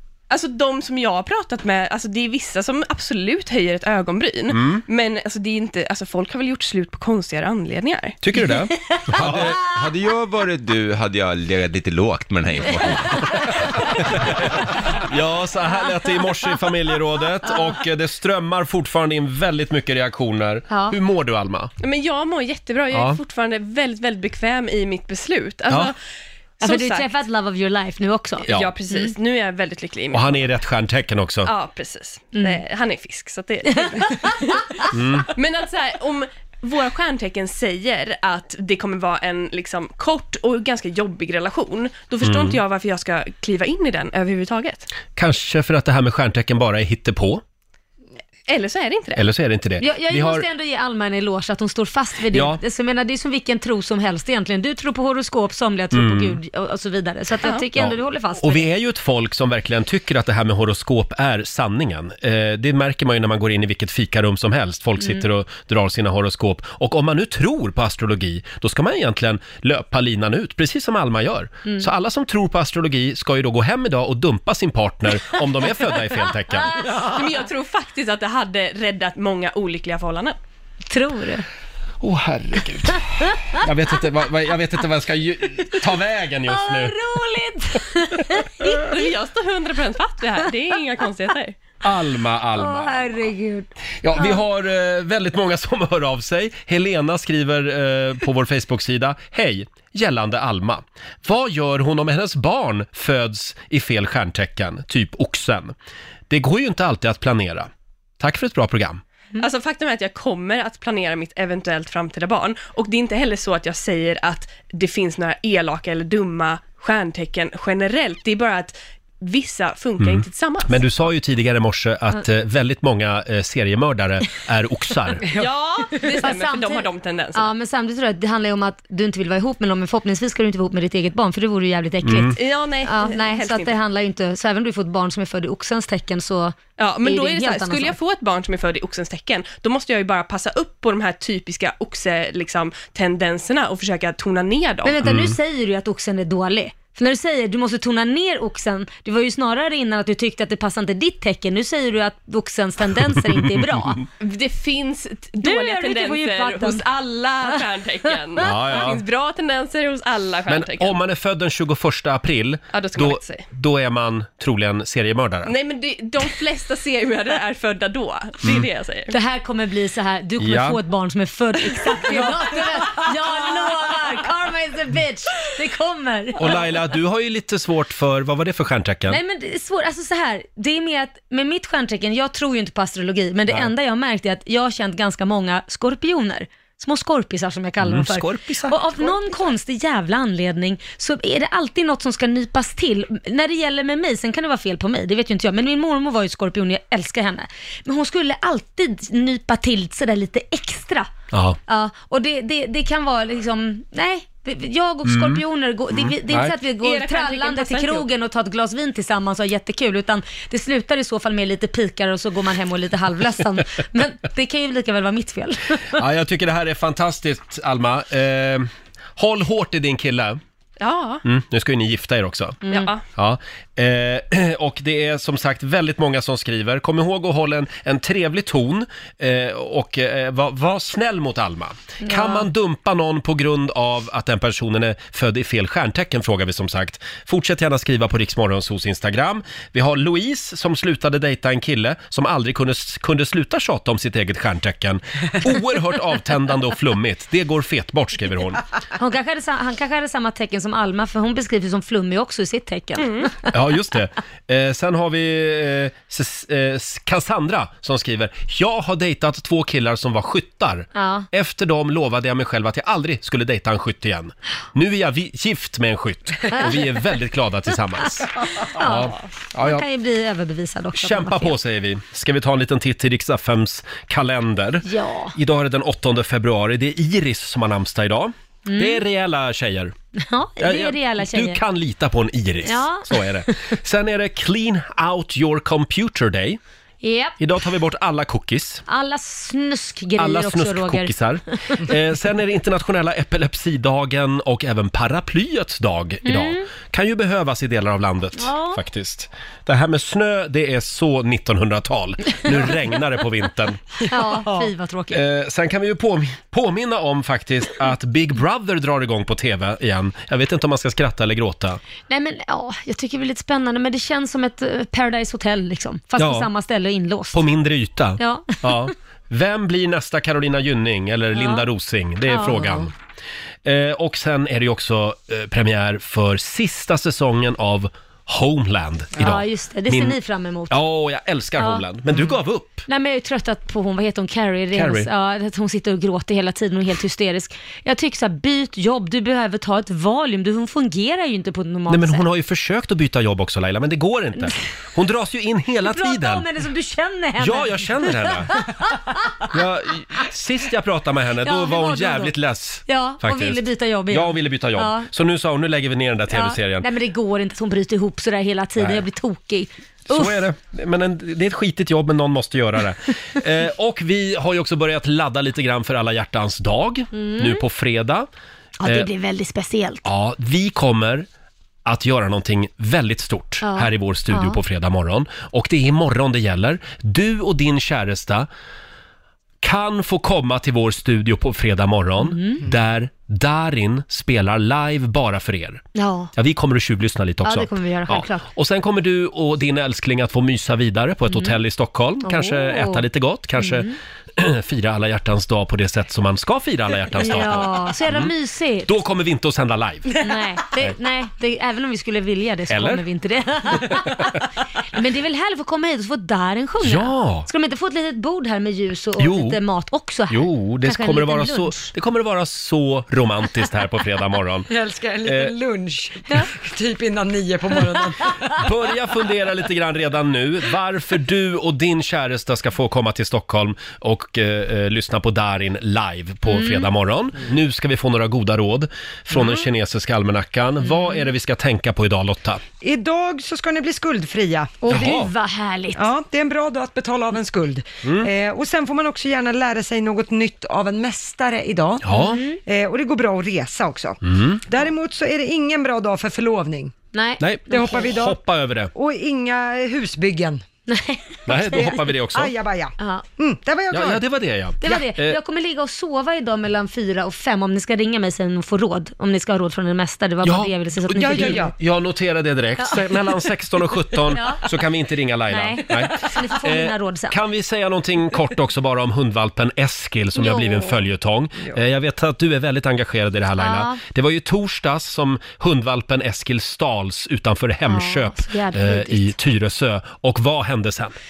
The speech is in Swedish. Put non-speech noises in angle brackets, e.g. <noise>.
Alltså de som jag har pratat med, alltså det är vissa som absolut höjer ett ögonbryn, Mm. men alltså det är inte, alltså folk har väl gjort slut på konstigare anledningar. Tycker du <laughs> det? Hade, hade jag varit du hade jag legat lite lågt med den här informationen. <laughs> Ja, så här lät det i morse i familjerådet och eh, det strömmar fortfarande in väldigt mycket reaktioner. Ja. Hur mår du Alma? Men jag mår jättebra, jag Ja. är fortfarande väldigt, väldigt bekväm i mitt beslut. Alltså, Ja. Ja, som för du har sagt- träffat Love of your life nu också. Ja. Ja, precis. Nu är jag väldigt lycklig i mitt Och han är i rätt stjärntecken också. Ja, precis. Det, han är fisk, så att det Mm. Men att så här, om våra stjärntecken säger att det kommer vara en liksom, kort och ganska jobbig relation, då förstår Mm. inte jag varför jag ska kliva in i den överhuvudtaget. Kanske för att det här med stjärntecken bara är hittepå, Eller så är det inte det. eller så är det inte det. Jag, jag Vi måste har... ändå ge Alma en eloge att hon står fast vid det. Ja. Så jag menar, det är som vilken tro som helst egentligen. Du tror på horoskop, somliga tror Mm. på Gud och, och så vidare. Så att jag tycker ändå Ja. du håller fast Och vid vi är ju ett folk som verkligen tycker att det här med horoskop är sanningen. Eh, det märker man ju när man går in i vilket fikarum som helst. Folk Mm. sitter och drar sina horoskop. Och om man nu tror på astrologi, då ska man egentligen löpa linan ut, precis som Alma gör. Mm. Så alla som tror på astrologi ska ju då gå hem idag och dumpa sin partner om de är födda i fel tecken. Nej, Men jag tror faktiskt att det hade räddat många olyckliga förhållanden. Tror du? <laughs> Åh herregud. Jag vet inte vad, vad- jag, vet inte vad jag ska ju, ta vägen just nu. Roligt! jag står 100% fast vid det här, det är inga konstigheter. Alma, Alma. herregud. Ja, vi har eh, väldigt många som <laughs> hör av sig. Helena skriver eh, på vår Facebook-sida, Hej, gällande Alma. Vad gör hon om hennes barn föds i fel stjärntecken, typ oxen? Det går ju inte alltid att planera. Tack för ett bra program. Alltså faktum är att jag kommer att planera mitt eventuellt framtida barn och det är inte heller så att jag säger att det finns några elaka eller dumma stjärntecken generellt. Det är bara att vissa funkar Mm. inte tillsammans. Men du sa ju tidigare i morse att eh, väldigt många eh, seriemördare är <laughs> oxar. <laughs> Ja, det stämmer, Fast för de har de tendenserna. Ja, men samtidigt tror jag att det handlar ju om att du inte vill vara ihop med någon, men förhoppningsvis ska du inte vara ihop med ditt eget barn, för det vore ju jävligt äckligt. Mm. Ja, nej, ja, <laughs> eh, nej helst så att det inte. handlar ju inte, så även om du får ett barn som är född i oxens tecken så Ja, men då en är det så helt här, annan skulle sak. jag få ett barn som är född i oxens tecken, då måste jag ju bara passa upp på de här typiska oxe-tendenserna och försöka tona ner dem. Men vänta, Mm. nu säger du ju att oxen är dålig. För när du säger du måste tona ner oxen, det var ju snarare innan att du tyckte att det passade inte ditt tecken. Nu säger du att oxens tendenser inte är bra. <laughs> Det finns t- Nu är dåliga du ute på tendenser djupvatten. hos alla stjärntecken. Ja, ja. Det finns bra tendenser hos alla Men stjärntecken. om man är född den 21 april, Ja, då ska man då, akta sig. då är man troligen seriemördare. Nej men det, de flesta seriemördare är födda då, det är Mm. det jag säger. Det här kommer bli så här, du kommer Ja. få ett barn som är <laughs> född exakt i datumet. Jag lovar! Karma is a bitch. Det kommer. Och Laila, du har ju lite svårt för, vad var det för stjärntecken? Nej men det är svårt, alltså så här, det är mer att med mitt stjärntecken, jag tror ju inte på astrologi, men det Nej. enda jag har märkt är att jag har känt ganska många skorpioner. Små skorpisar som jag kallar Mm, dem för. skorpisar. och av någon konstig jävla anledning så är det alltid något som ska nypas till. När det gäller med mig, sen kan det vara fel på mig, det vet ju inte jag, men min mormor var ju skorpion, jag älskar henne. Men hon skulle alltid nypa till sådär lite extra. Ja. Ja, och det, det, det kan vara liksom, nej, jag och Mm. skorpioner, går, det, Mm, det är inte nej. så att vi går Era stjärntecken trallande passar till inte ihop. krogen och tar ett glas vin tillsammans och har jättekul, utan det slutar i så fall med lite pikar och så går man hem och är <laughs> lite halvledsen. Men det kan ju lika väl vara mitt fel. <laughs> Ja, jag tycker det här är fantastiskt, Alma. Eh, håll hårt i din kille. Ja. Mm, nu ska ju ni gifta er också. ja. Ja, eh, <clears throat> och det är som sagt väldigt många som skriver. Kom ihåg att hålla en, en trevlig ton eh, och eh, var, var snäll mot Alma. Kan Ja. man dumpa någon på grund av att den personen är född i fel stjärntecken frågar vi som sagt. Fortsätt gärna skriva på Riksmorgons hos Instagram. Vi har Louise som slutade dejta en kille som aldrig kunde, kunde sluta tjata om sitt eget stjärntecken. Oerhört avtändande och flummigt. Det går fet bort skriver hon. Hon kanske hade, sa- han kanske hade samma tecken som Alma, för hon beskrivs ju som flummig också i sitt tecken. Ja, Ja, just det. Eh, sen har vi eh, S- eh, Cassandra som skriver. Jag har dejtat två killar som var skyttar. Ja. Efter dem lovade jag mig själv att jag aldrig skulle dejta en skytt igen. Nu är jag vi- gift med en skytt och vi är väldigt glada tillsammans. <laughs> Ja. Ja, Man ja. kan ju bli överbevisad också. att man Kämpa har fel. på säger vi. Ska vi ta en liten titt i Riks-FMs kalender? Ja. Idag är det den 8 februari. Det är Iris som har namnsdag idag. Mm. Det är rejäla tjejer. <laughs> Ja, det är rejäla tjejer. Du kan lita på en Iris. Ja. Så är det. Sen är det Clean Out Your Computer Day. Japp. Idag tar vi bort alla cookies. Alla snuskgrejer Alla också Roger. snuskkookisar. Eh, sen är det internationella epilepsidagen och även paraplyets dag idag. Mm. Kan ju behövas i delar av landet Ja. faktiskt. Det här med snö, det är så 1900-tal. <laughs> Nu regnar det på vintern. <laughs> Ja, fy vad tråkigt. Eh, sen kan vi ju påm- påminna om faktiskt att Big Brother drar igång på TV igen. Jag vet inte om man ska skratta eller gråta. Nej men ja, jag tycker det är lite spännande men det känns som ett eh, Paradise Hotel liksom. Fast Ja. på samma ställe och inlåst. På mindre yta. Ja. Vem blir nästa Carolina Gynning eller Ja. Linda Rosing? Det är Ja. frågan. Eh, och sen är det ju också eh, premiär för sista säsongen av Homeland idag. Ja, just det. Det ser ni fram emot. Ja, och jag älskar Ja. Mm. Homeland. Men du gav upp. Nej men jag är tröttat på hon, vad heter hon, Carrie? Det är Carrie. hennes- Ja, att hon sitter och gråter hela tiden och är helt hysterisk. Jag tycker så här, byt jobb, du behöver ta ett valium, du, hon fungerar ju inte på ett normalt Nej, men sätt. hon har ju försökt att byta jobb också Laila, men det går inte. Hon dras ju in hela <laughs> Prata tiden. om henne som du känner henne. Ja, jag känner <laughs> henne. Jag, sist jag pratade med henne, Ja, då var det var hon då, då. jävligt less. Ja, och faktiskt. ville byta jobb igen. Ja, hon ville byta jobb. Ja. Så nu sa hon, nu lägger vi ner den där Ja. tv-serien. Nej men det går inte att hon bryter ihop sådär hela tiden, Nej. jag blir tokig. Så är det. Men en, det är ett skitigt jobb, men någon måste göra det. <laughs> eh, och vi har ju också börjat ladda lite grann för alla hjärtans dag, Mm. nu på fredag. Ja, det Eh, blir väldigt speciellt. Ja, vi kommer att göra någonting väldigt stort Ja. här i vår studio Ja. på fredag morgon. Och det är imorgon det gäller. Du och din käresta kan få komma till vår studio på fredag morgon Mm. där Darin spelar live bara för er. Ja. Ja, vi kommer att tjuvlyssna lite också. Ja, det kommer vi göra, självklart. Och sen kommer du och din älskling att få mysa vidare på ett Mm. hotell i Stockholm. Kanske Åh. Mm. äta lite gott, kanske <clears throat> fira alla hjärtans dag på det sätt som man ska fira alla hjärtans dag. Ja, så jävla Mm. mysigt. Då kommer vi inte att sända live. Nej, Nej. det, nej det, även om vi skulle vilja det så Eller? kommer vi inte det. <laughs> Men det är väl härligt att få komma hit och få Darin sjunga? Ja. Ska de inte få ett litet bord här med ljus och, och Jo. lite mat också här? Jo, det Kanske en kommer, att liten vara så, lunch. det kommer att vara så romantiskt här på fredag <laughs> morgon. Jag älskar en liten Eh. lunch, <laughs> typ innan nio på morgonen. Börja fundera lite grann redan nu varför du och din käresta ska få komma till Stockholm och eh, eh, lyssna på Darin live på Mm. fredag morgon. Nu ska vi få några goda råd från den kinesiska almanackan. Vad Mm. är det vi ska tänka på idag Lotta? Idag så ska ni bli skuldfria. Åh, gud vad härligt. Ja, det är en bra dag att betala av en skuld. Mm. Eh, och sen får man också gärna lära sig något nytt av en mästare idag. Ja. Mm. Eh, och det går bra att resa också. Mm. Däremot så är det ingen bra dag för förlovning. Nej. <laughs> Nej, Det hoppar vi idag. hoppa över det. Och inga husbyggen. Nej, <laughs> då hoppar vi det också. Ajabaja. Ah, Ja. Mm, där var jag klar. Ja, ja, det var det ja. Det var Ja. det. Eh, Jag kommer ligga och sova idag mellan fyra och fem om ni ska ringa mig sen och få råd. Om ni ska ha råd från en mästare. Det var bara det jag ville säga så att ni inte ringer. Jag noterar det direkt. Ja. Se- Mellan 16 och 17 <laughs> Ja. så kan vi inte ringa Laila. Nej. Så ni får få Eh, mina råd sen. Kan vi säga någonting kort också bara om hundvalpen Eskil som ju har Jo. blivit en följetong? Eh, Jag vet att du är väldigt engagerad i det här Laila. Ja. Det var ju torsdags som hundvalpen Eskil stals utanför Hemköp jävla eh, vidrigt. i Tyresö. Och vad hände sen?